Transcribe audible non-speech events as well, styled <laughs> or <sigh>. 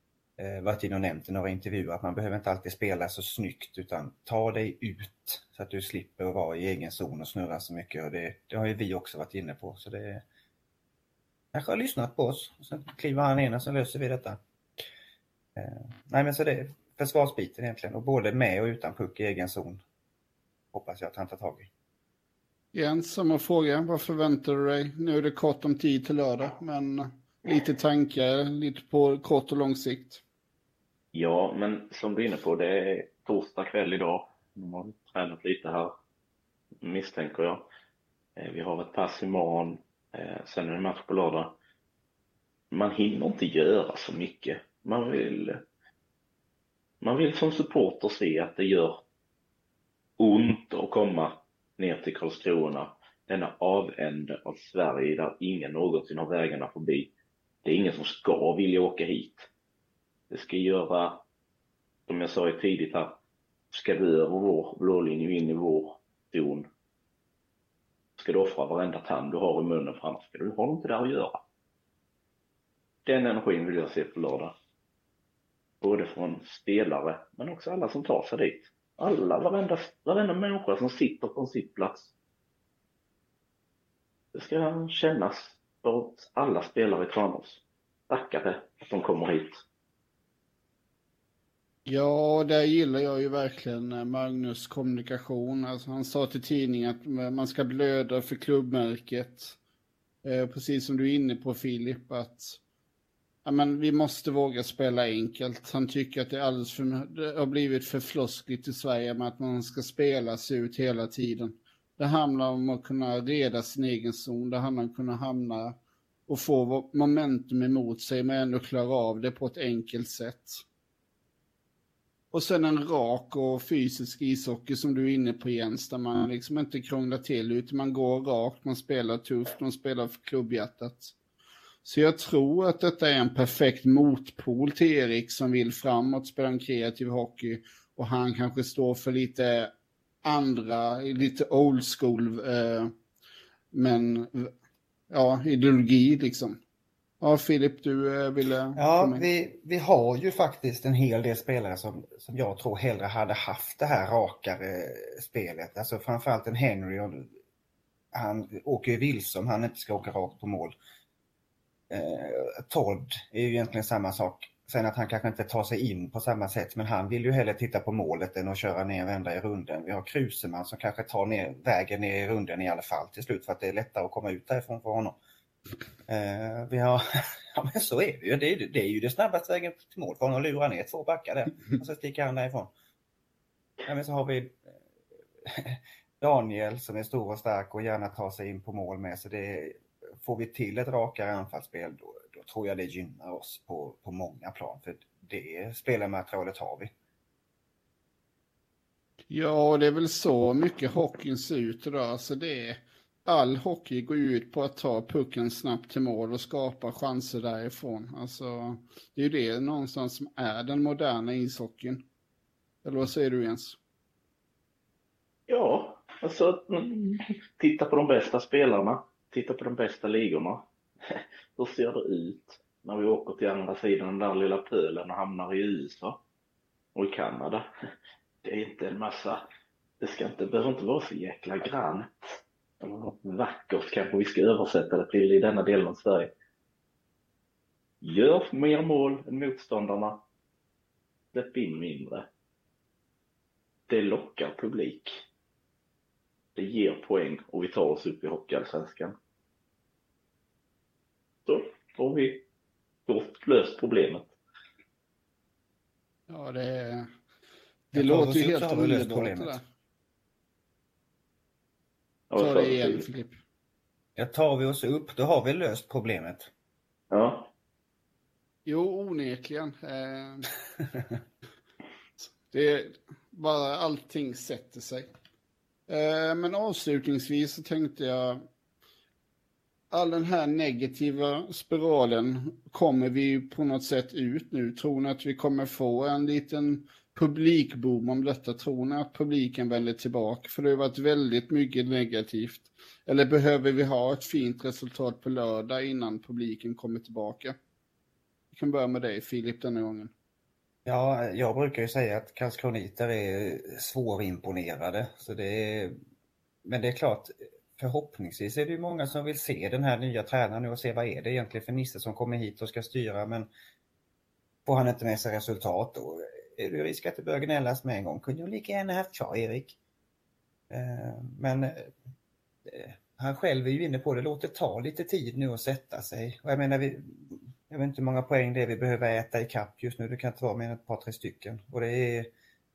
eh, varit inne och nämnt i några intervjuer att man behöver inte alltid spela så snyggt utan ta dig ut så att du slipper att vara i egen zon och snurra så mycket. Och det, det har ju vi också varit inne på. Så det kanske har lyssnat på oss. Och sen kliver han in och så löser vi detta. Eh, nej men så det är försvarsbiten egentligen och både med och utan puck i egen zon hoppas jag att han tar tag i. Jens, samma fråga. Vad förväntar du dig? Nu är det kort om tid till lördag, men lite tankar, lite på kort och lång sikt. Ja, men som du är inne på, det är torsdag kväll idag. De har tränat lite här, misstänker jag. Eh, vi har ett pass imorgon, eh, sen är det match på lördag. Man hinner inte göra så mycket. Man vill, man vill som supporter se att det gör ont att komma ner till Karlskrona, denna avände av Sverige där ingen någonsin har vägarna förbi. Det är ingen som ska vilja åka hit. Det ska göra, som jag sa tidigt här, ska du över vår blå linje in i vår zon, ska du offra varenda tand du har i munnen för annars ska du ha inte där att göra. Den energin vill jag se på lördag. Både från spelare, men också alla som tar sig dit. Alla, varenda, varenda människa som sitter på en sittplats. Det ska kännas för alla spelare i Tranås. Tackade att de kommer hit. Ja, där gillar jag ju verkligen Magnus kommunikation. Alltså, han sa till tidningen att man ska blöda för klubbmärket. Eh, precis som du är inne på Filip, att ja, men vi måste våga spela enkelt. Han tycker att det, alldeles för, det har blivit för floskligt i Sverige med att man ska spela sig ut hela tiden. Det handlar om att kunna reda sin egen zon, det handlar om att kunna hamna och få momentum emot sig men ändå klara av det på ett enkelt sätt. Och sen en rak och fysisk ishockey som du är inne på Jens, där man liksom inte krånglar till utan man går rakt, man spelar tufft, man spelar för klubbhjärtat. Så jag tror att detta är en perfekt motpol till Erik som vill framåt, spela en kreativ hockey och han kanske står för lite andra, lite old school, eh, men ja, ideologi liksom. Ja, Filip, du eh, ville... Ja, vi, vi har ju faktiskt en hel del spelare som, som jag tror hellre hade haft det här rakare spelet. Alltså framförallt en Henry. Och han åker ju vilse om han inte ska åka rakt på mål. Eh, Todd är ju egentligen samma sak. Sen att han kanske inte tar sig in på samma sätt, men han vill ju hellre titta på målet än att köra ner vända i runden. Vi har Kruseman som kanske tar ner, vägen ner i runden i alla fall till slut för att det är lättare att komma ut därifrån för honom. Eh, vi har, <laughs> ja men så är det ju. Det är, det är ju det snabbaste vägen till mål för honom att lura ner två backar där och så sticker han därifrån. Ja, men så har vi eh, <laughs> Daniel som är stor och stark och gärna tar sig in på mål med. Så det, får vi till ett rakare anfallsspel då, då tror jag det gynnar oss på, på många plan. För det spelarmaterialet har vi. Ja, det är väl så mycket hockeyn ser ut idag. Alltså det är all hockey går ut på att ta pucken snabbt till mål och skapa chanser därifrån. Alltså, det är ju det någonstans som är den moderna ishockeyn. Eller vad säger du Jens? Ja, alltså titta på de bästa spelarna, titta på de bästa ligorna. <laughs> Hur ser det ut när vi åker till andra sidan den där lilla pölen och hamnar i USA och i Kanada? <laughs> Det är inte en massa, det ska inte, behöver inte vara så jäkla grant eller något vackert kanske vi ska översätta det till i denna delen av Sverige. Gör mer mål än motståndarna. Släpp in mindre. Det lockar publik. Det ger poäng och vi tar oss upp i Hockeyallsvenskan. Så har vi gott löst problemet. Ja, det, det låter ju helt underbart det där. Ta det igen, Filip. Ja, tar vi oss upp, då har vi löst problemet. Ja. Jo, onekligen. Eh, <laughs> det är bara allting sätter sig. Eh, men avslutningsvis så tänkte jag all den här negativa spiralen kommer vi på något sätt ut nu. Tror ni att vi kommer få en liten publikboom om detta? Tror ni att publiken vänder tillbaka? För det har varit väldigt mycket negativt. Eller behöver vi ha ett fint resultat på lördag innan publiken kommer tillbaka? Vi kan börja med dig Filip denna gången. Ja, jag brukar ju säga att karlskroniter är svårimponerade. Så det är... Men det är klart, förhoppningsvis är det ju många som vill se den här nya tränaren nu och se vad är det egentligen för Nisse som kommer hit och ska styra men får han inte med sig resultat då är det risk att det börjar gnällas med en gång. Kunde ju lika gärna haft kvar Erik. Eh, men eh, han själv är ju inne på det, låt det ta lite tid nu att sätta sig. Och jag menar, vi, jag vet inte hur många poäng det är vi behöver äta i kapp just nu, det kan inte vara mer än ett par, tre stycken. Och det är,